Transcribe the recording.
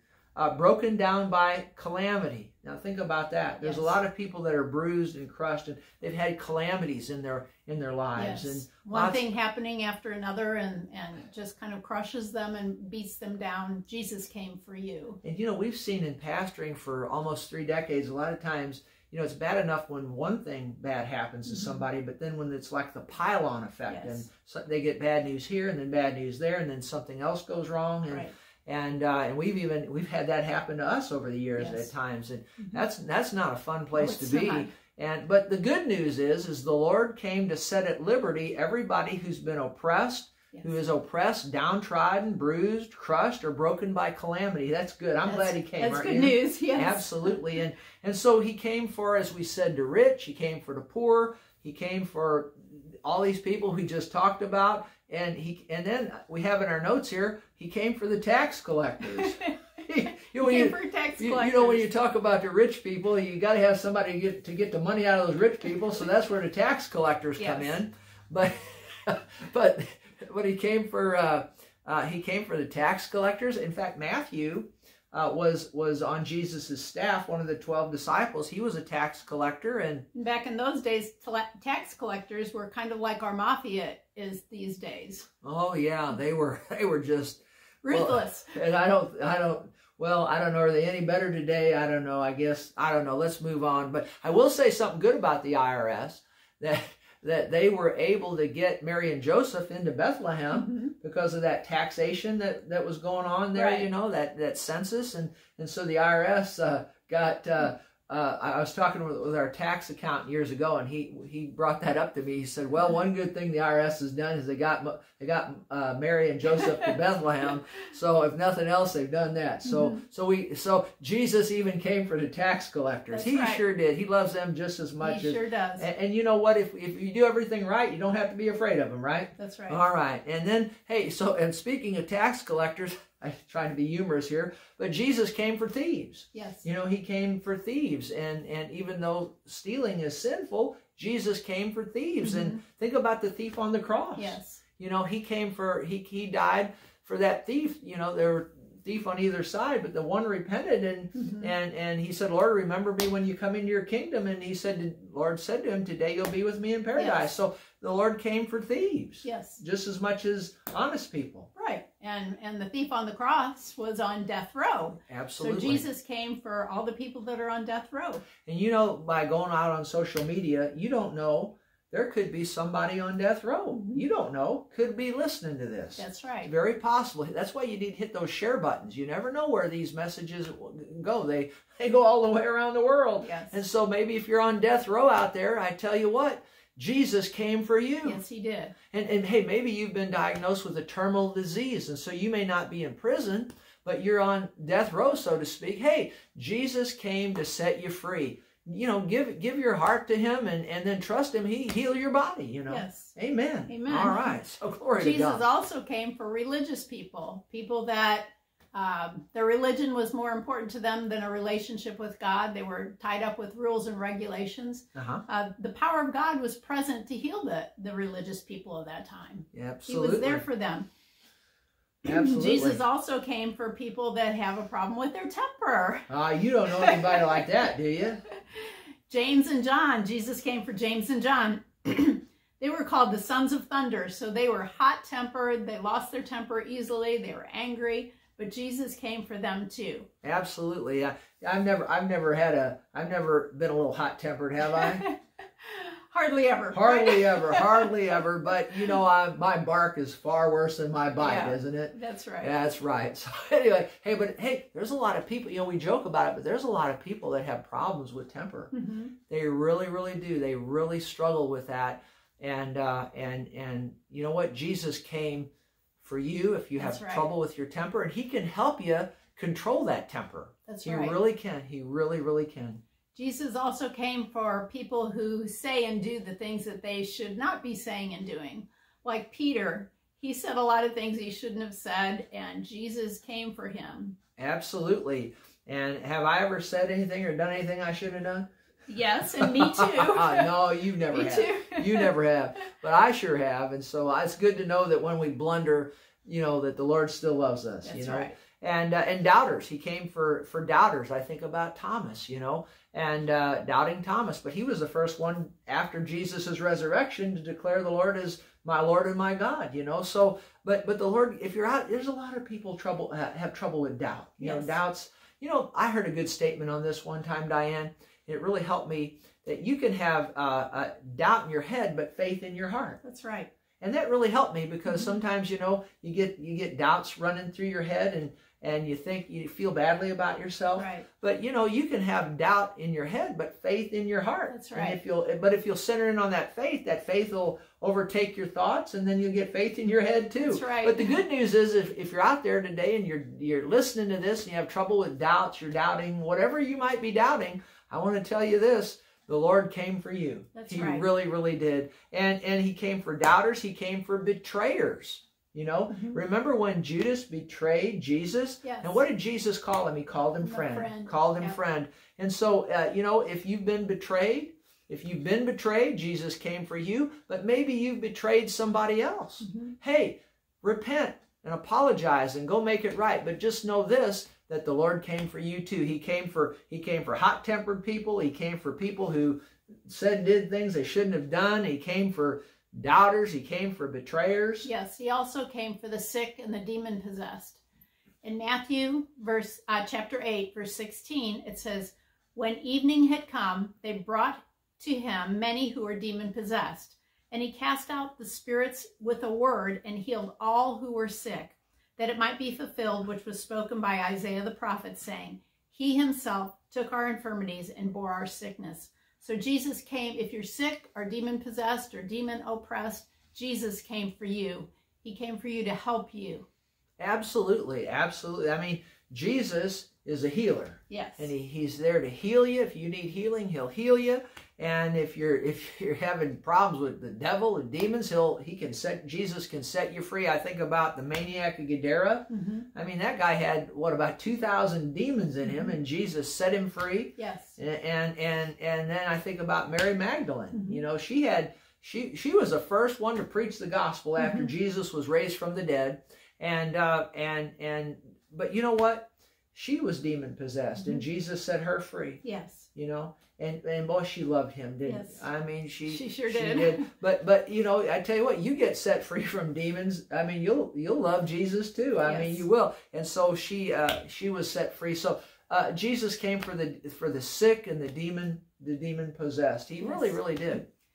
uh, broken down by calamity. Now think about that. There's a lot of people that are bruised and crushed, and they've had calamities in their in their lives. Yes. And One thing happening after another and, and just kind of crushes them and beats them down. Jesus came for you. And you know, we've seen in pastoring for almost three decades, a lot of times, you know, it's bad enough when one thing bad happens to Mhm. somebody, but then when it's like the pile on effect, and so they get bad news here, and then bad news there, and then something else goes wrong, and Right. And uh, and we've even we've had that happen to us over the years Yes. at times, and Mhm. that's that's not a fun place to be. not. And but the good news is, is the Lord came to set at liberty everybody who's been oppressed, Yes. who is oppressed, downtrodden, bruised, crushed, or broken by calamity. That's good. I'm That's- glad he came. That's good you? news. Yes. Absolutely. And and so he came for, as we said, the rich. He came for the poor. He came for all these people we just talked about. And he and then we have in our notes here, he came for the tax collectors. you, know, Came you, for tax you, collectors. you know when you talk about the rich people, you got to have somebody to get to get the money out of those rich people. So that's where the tax collectors come in. But but but he came for uh, uh, he came for the tax collectors. In fact, Matthew uh, was was on Jesus' staff, one of the twelve disciples. He was a tax collector, and Back in those days, tax collectors were kind of like our mafia is these days. oh yeah, they were they were just Well, Ruthless. and I don't I don't well I don't know are they any better today? I don't know. I guess I don't know. Let's move on. But I will say something good about the IRS that that they were able to get Mary and Joseph into Bethlehem. Mhm. because of that taxation that, that was going on there, Right. you know, that, that census. And, and so the IRS uh, got, uh, uh, I was talking with, with our tax accountant years ago, and he he brought that up to me. He said, "Well, one good thing the IRS has done is they got they got uh, Mary and Joseph to Bethlehem. So if nothing else, they've done that. So so we so Jesus even came for the tax collectors. That's he right. sure did. He loves them just as much He as. sure does. And, and you know what? If if you do everything right, you don't have to be afraid of them, right? That's right. All right. And then, hey, so, and speaking of tax collectors, I'm trying to be humorous here, but Jesus came for thieves. Yes. You know, he came for thieves. And, and even though stealing is sinful, Jesus came for thieves. And think about the thief on the cross. Yes. You know, he came for, he, he died for that thief, you know, there were thief on either side, but the one repented and Mhm. and and he said, Lord, remember me when you come into your kingdom. And he said, Lord said to him, Today you'll be with me in paradise. Yes. So the Lord came for thieves Yes. just as much as honest people. Right. And and the thief on the cross was on death row. Absolutely. So Jesus came for all the people that are on death row. And you know, by going out on social media, you don't know. There could be somebody on death row. Mhm. You don't know. Could be listening to this. That's It's right. very possible. That's why you need to hit those share buttons. You never know where these messages go. They they go all the way around the world. Yes. And so maybe if you're on death row out there, I tell you what, Jesus came for you. Yes, he did. And, and hey, maybe you've been diagnosed with a terminal disease, and so you may not be in prison, but you're on death row, so to speak. Hey, Jesus came to set you free. You know, give give your heart to Him, and and then trust Him. He heal your body. You know. Yes. Amen. Amen. All right. So glory Jesus to God. Jesus also came for religious people, people that um, their religion was more important to them than a relationship with God. They were tied up with rules and regulations. Uh-huh. Uh, the power of God was present to heal the, the religious people of that time. Yeah, He was there for them. absolutely. Jesus also came for people that have a problem with their temper. Ah, you don't know anybody like that, do you? James and John, Jesus came for James and John. they were called the sons of thunder. So they were hot tempered. They lost their temper easily. They were angry. But Jesus came for them too. Absolutely. I, I've never, I've never had a, I've never been a little hot tempered, have I? Hardly ever. hardly ever, hardly ever. But you know, I, my bark is far worse than my bite, Yeah. isn't it? That's right. That's right. So anyway, hey, but hey, there's a lot of people. You know, we joke about it, but there's a lot of people that have problems with temper. hmm They really, really do. They really struggle with that. And uh, and and you know what? Jesus came for you if you have right. trouble with your temper, and He can help you control that temper. That's he right. really can. He really, really can. Jesus also came for people who say and do the things that they should not be saying and doing. Like Peter, he said a lot of things he shouldn't have said, and Jesus came for him. Absolutely. And have I ever said anything or done anything I should have done? Yes, and me too. no, you never me have. too. You never have, but I sure have, and so it's good to know that when we blunder, you know that the Lord still loves us. That's you know, right. and uh, and doubters. He came for for doubters. I think about Thomas, you know, and uh, doubting Thomas, but he was the first one after Jesus' resurrection to declare the Lord as my Lord and my God. You know, so but but the Lord, if you're out, there's a lot of people trouble ha- have trouble with doubt. You know, doubts. You know, I heard a good statement on this one time, Diane. It really helped me that you can have uh, doubt in your head, but faith in your heart That's right. and that really helped me because Mhm. sometimes you know you get you get doubts running through your head and and you think you feel badly about yourself Right. but you know you can have doubt in your head but faith in your heart That's And right. if you'll but if you'll center in on that faith that faith will overtake your thoughts and then you'll get faith in your head too That's right. but the good news is if, if you're out there today and you're you're listening to this and you have trouble with doubts you're doubting whatever you might be doubting i want to tell you this the lord came for you That's he right. really really did and and he came for doubters he came for betrayers you know Mhm. remember when judas betrayed jesus? Yes. and what did jesus call him? He called him friend, friend. called him friend. And so uh, you know if you've been betrayed if you've been betrayed jesus came for you but maybe you've betrayed somebody else. Mhm. hey repent and apologize and go make it right. But just know this that the lord came for you too. He came for he came for hot tempered people. He came for people who said and did things they shouldn't have done. He came for doubters he came for betrayers Yes, he also came for the sick and the demon possessed. In Matthew verse uh, chapter 8 verse 16 it says when evening had come they brought to him many who were demon possessed and he cast out the spirits with a word and healed all who were sick that it might be fulfilled which was spoken by Isaiah the prophet saying he himself took our infirmities and bore our sickness. So Jesus came if you're sick or demon possessed or demon oppressed Jesus came for you. He came for you to help you. absolutely absolutely i mean jesus is a healer Yes. and he, he's there to heal you if you need healing he'll heal you and if you're if you're having problems with the devil and demons he'll he can set jesus can set you free i think about the maniac of gadara hmm i mean that guy had what about 2000 demons in him and jesus set him free Yes. and and and then i think about mary magdalene Mhm. you know she had she she was the first one to preach the gospel after Mhm. jesus was raised from the dead and uh, and and but you know what? She was demon possessed, and Mhm. Jesus set her free. Yes. You know, and and boy, she loved him, didn't? Yes. I mean, she She sure did. But but you know, I tell you what, you get set free from demons. I mean, you'll you'll love Jesus too. I mean, you will. And so she uh, she was set free. So uh, Jesus came for the for the sick and the demon the demon possessed. He really really did.